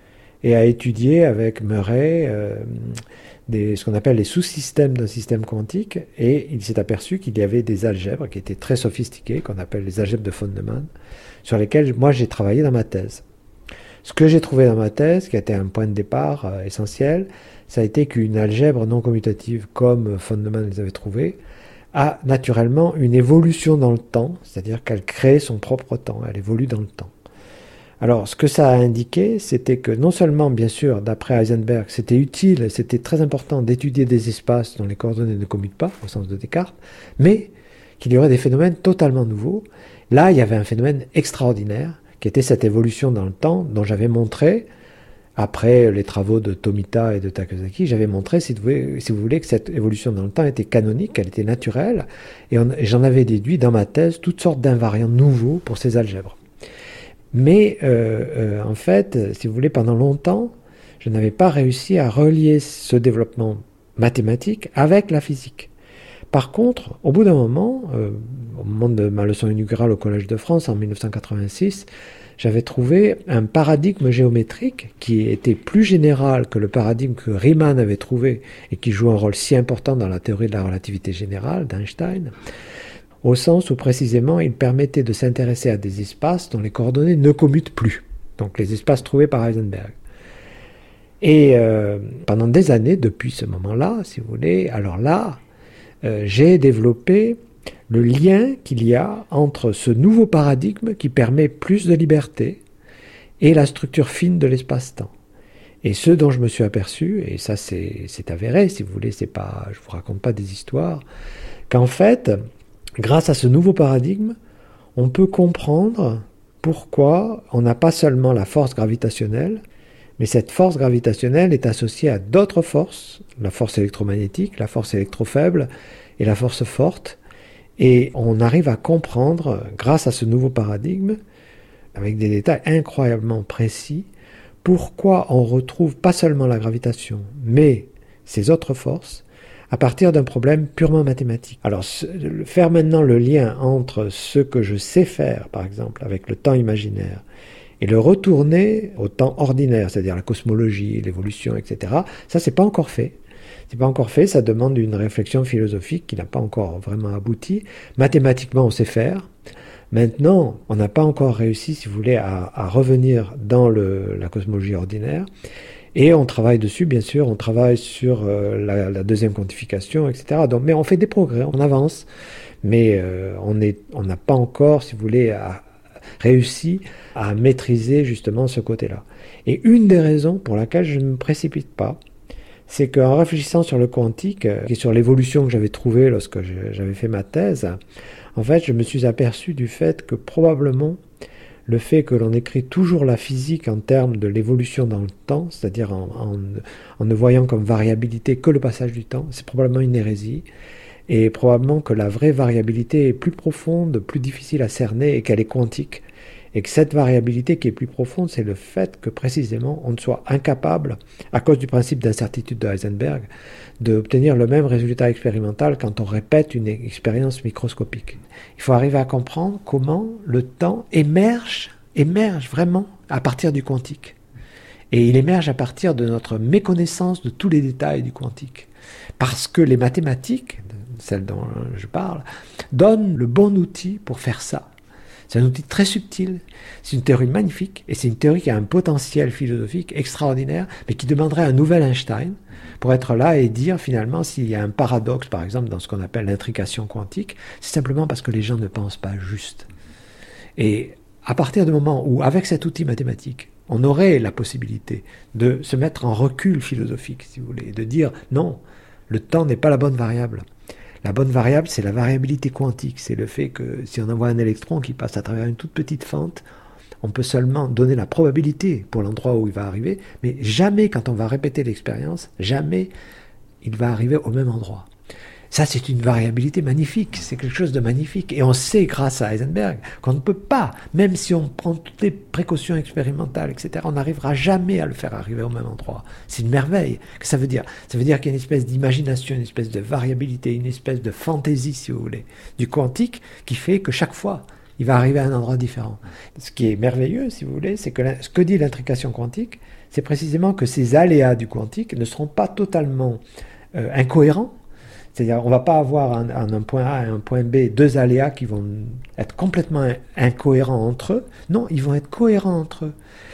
et a étudié avec Murray euh, ce qu'on appelle les sous-systèmes d'un système quantique. Et il s'est aperçu qu'il y avait des algèbres qui étaient très sophistiquées, qu'on appelle les algèbres de von Neumann, sur lesquelles moi j'ai travaillé dans ma thèse. Ce que j'ai trouvé dans ma thèse, qui a été un point de départ euh, essentiel, ça a été qu'une algèbre non commutative, comme von Neumann les avait trouvées, a naturellement une évolution dans le temps, c'est-à-dire qu'elle crée son propre temps, elle évolue dans le temps. Alors, ce que ça a indiqué, c'était que non seulement, bien sûr, d'après Heisenberg, c'était utile, c'était très important d'étudier des espaces dont les coordonnées ne commutent pas, au sens de Descartes, mais qu'il y aurait des phénomènes totalement nouveaux. Là, il y avait un phénomène extraordinaire, qui était cette évolution dans le temps dont j'avais montré, après les travaux de Tomita et de Takasaki, j'avais montré, si vous, voulez, que cette évolution dans le temps était canonique, qu'elle était naturelle, et, j'en avais déduit dans ma thèse toutes sortes d'invariants nouveaux pour ces algèbres. Mais euh, euh, en fait, si vous voulez, pendant longtemps, je n'avais pas réussi à relier ce développement mathématique avec la physique. Par contre, au bout d'un moment, euh, au moment de ma leçon inaugurale au Collège de France en 1986, j'avais trouvé un paradigme géométrique qui était plus général que le paradigme que Riemann avait trouvé et qui joue un rôle si important dans la théorie de la relativité générale d'Einstein, au sens où précisément il permettait de s'intéresser à des espaces dont les coordonnées ne commutent plus, donc les espaces trouvés par Heisenberg. Et euh, pendant des années, depuis ce moment-là, si vous voulez, alors là, euh, j'ai développé le lien qu'il y a entre ce nouveau paradigme qui permet plus de liberté et la structure fine de l'espace-temps. Et ce dont je me suis aperçu, et ça c'est avéré, si vous voulez, c'est pas, je vous raconte pas des histoires, qu'en fait, grâce à ce nouveau paradigme, on peut comprendre pourquoi on n'a pas seulement la force gravitationnelle, mais cette force gravitationnelle est associée à d'autres forces, la force électromagnétique, la force électrofaible et la force forte. Et on arrive à comprendre, grâce à ce nouveau paradigme, avec des détails incroyablement précis, pourquoi on retrouve pas seulement la gravitation, mais ces autres forces, à partir d'un problème purement mathématique. Alors, faire maintenant le lien entre ce que je sais faire, par exemple, avec le temps imaginaire, et le retourner au temps ordinaire, c'est-à-dire la cosmologie, l'évolution, etc. Ça, c'est pas encore fait. C'est pas encore fait. Ça demande une réflexion philosophique qui n'a pas encore vraiment abouti. Mathématiquement, on sait faire. Maintenant, on n'a pas encore réussi, si vous voulez, à, revenir dans la cosmologie ordinaire. Et on travaille dessus, bien sûr, on travaille sur euh, la, deuxième quantification, etc. Mais on fait des progrès, on avance, mais euh, on n'a pas encore, si vous voulez, à, réussi à maîtriser justement ce côté-là. Et une des raisons pour laquelle je ne me précipite pas, c'est qu'en réfléchissant sur le quantique euh, et sur l'évolution que j'avais trouvée lorsque j'avais fait ma thèse, en fait, je me suis aperçu du fait que probablement le fait que l'on écrit toujours la physique en termes de l'évolution dans le temps, c'est-à-dire en, en, ne voyant comme variabilité que le passage du temps, c'est probablement une hérésie. Et probablement que la vraie variabilité est plus profonde, plus difficile à cerner et qu'elle est quantique. Et que cette variabilité qui est plus profonde, c'est le fait que précisément on ne soit incapable, à cause du principe d'incertitude de Heisenberg, d'obtenir le même résultat expérimental quand on répète une expérience microscopique. Il faut arriver à comprendre comment le temps émerge, émerge vraiment à partir du quantique. Et il émerge à partir de notre méconnaissance de tous les détails du quantique. Parce que les mathématiques, celles dont je parle, donnent le bon outil pour faire ça. C'est un outil très subtil, c'est une théorie magnifique, et c'est une théorie qui a un potentiel philosophique extraordinaire, mais qui demanderait un nouvel Einstein pour être là et dire finalement s'il y a un paradoxe, par exemple, dans ce qu'on appelle l'intrication quantique, c'est simplement parce que les gens ne pensent pas juste. Et à partir du moment où, avec cet outil mathématique, on aurait la possibilité de se mettre en recul philosophique, si vous voulez, de dire non, le temps n'est pas la bonne variable. La bonne variable, c'est la variabilité quantique. C'est le fait que si on envoie un électron qui passe à travers une toute petite fente, on peut seulement donner la probabilité pour l'endroit où il va arriver, mais jamais quand on va répéter l'expérience, jamais il va arriver au même endroit. Ça, c'est une variabilité magnifique, c'est quelque chose de magnifique. Et on sait, grâce à Heisenberg, qu'on ne peut pas, même si on prend toutes les précautions expérimentales, etc., on n'arrivera jamais à le faire arriver au même endroit. C'est une merveille. Que ça veut dire? Ça veut dire qu'il y a une espèce d'imagination, une espèce de variabilité, une espèce de fantaisie, si vous voulez, du quantique, qui fait que chaque fois, il va arriver à un endroit différent. Ce qui est merveilleux, si vous voulez, c'est que ce que dit l'intrication quantique, c'est précisément que ces aléas du quantique ne seront pas totalement euh, incohérents, c'est-à-dire, on va pas avoir un, un, point A et un point B deux aléas qui vont être complètement incohérents entre eux. Non, ils vont être cohérents entre eux.